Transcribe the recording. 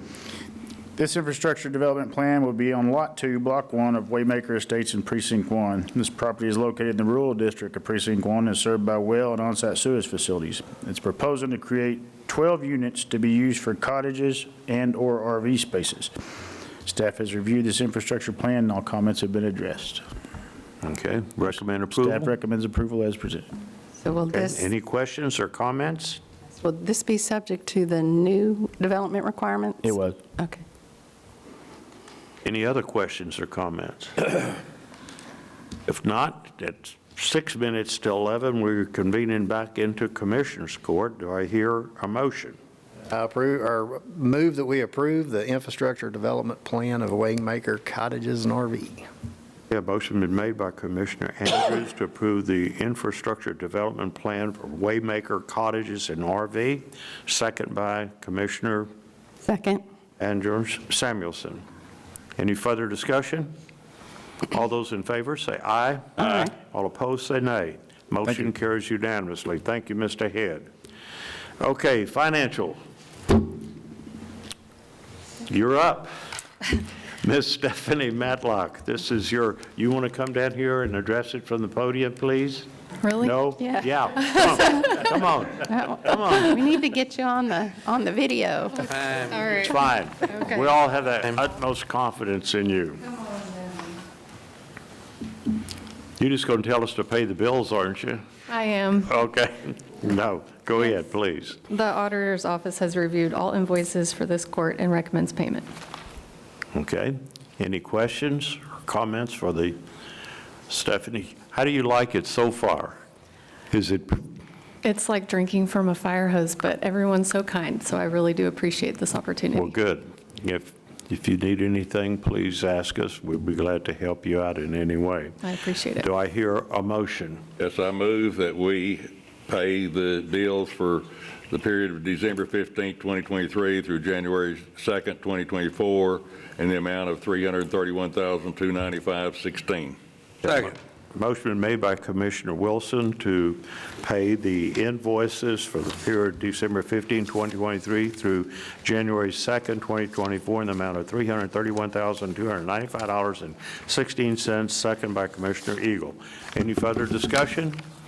This infrastructure development plan will be on Lot 2, Block 1 of Waymaker Estates in Precinct 1. This property is located in the rural district of Precinct 1 and is served by well and on-site sewage facilities. It's proposing to create 12 units to be used for cottages and/or RV spaces. Staff has reviewed this infrastructure plan, and all comments have been addressed. Okay, recommend Staff approval. recommends approval as presented. So will Okay, this, Any questions or comments? will this be subject to the new development requirements? It was. Okay. Any other questions or comments? If not, at six minutes to 11, we're convening back into Commissioners Court. Do I hear a motion? I approve, or move that we approve the infrastructure development plan of Waymaker Cottages and RV. Yeah, motion been made by Commissioner Andrews to approve the infrastructure development plan for Waymaker Cottages and RV, second by Commissioner Second. Andrews Samuelson. Any further discussion? All those in favor, say aye. Aye. All opposed, say nay. Motion carries unanimously. Thank you, Mr. Head. Okay, financial. You're up. Miss Stephanie Matlock, this is your, you want to come down here and address it from the podium, please? Really? No? Yeah. Yeah. Come on, Come on. Come on. We need to get you on the, on the video. All right. It's fine. Okay. We all have the utmost confidence in you. You're just going to tell us to pay the bills, aren't you? I am. Okay. No, go ahead, please. The auditor's office has reviewed all invoices for this court and recommends payment. Okay. Any questions or comments for the, Stephanie? How do you like it so far? Is it, It's like drinking from a fire hose, but everyone's so kind, so I really do appreciate this well, opportunity. good. If, if you need anything, please ask us. We'd be glad to help you out in any way. I appreciate it. Do I hear a motion? Yes, I move that we pay the bills for the period of December 15, 2023 through January 2, 2024, in the amount of $331,295.16. Second. Motion been made by Commissioner Wilson to pay the invoices for the period December 15, 2023 through January 2nd, 2024, in the amount of $331,295.16, second by Commissioner Eagle. Any further discussion?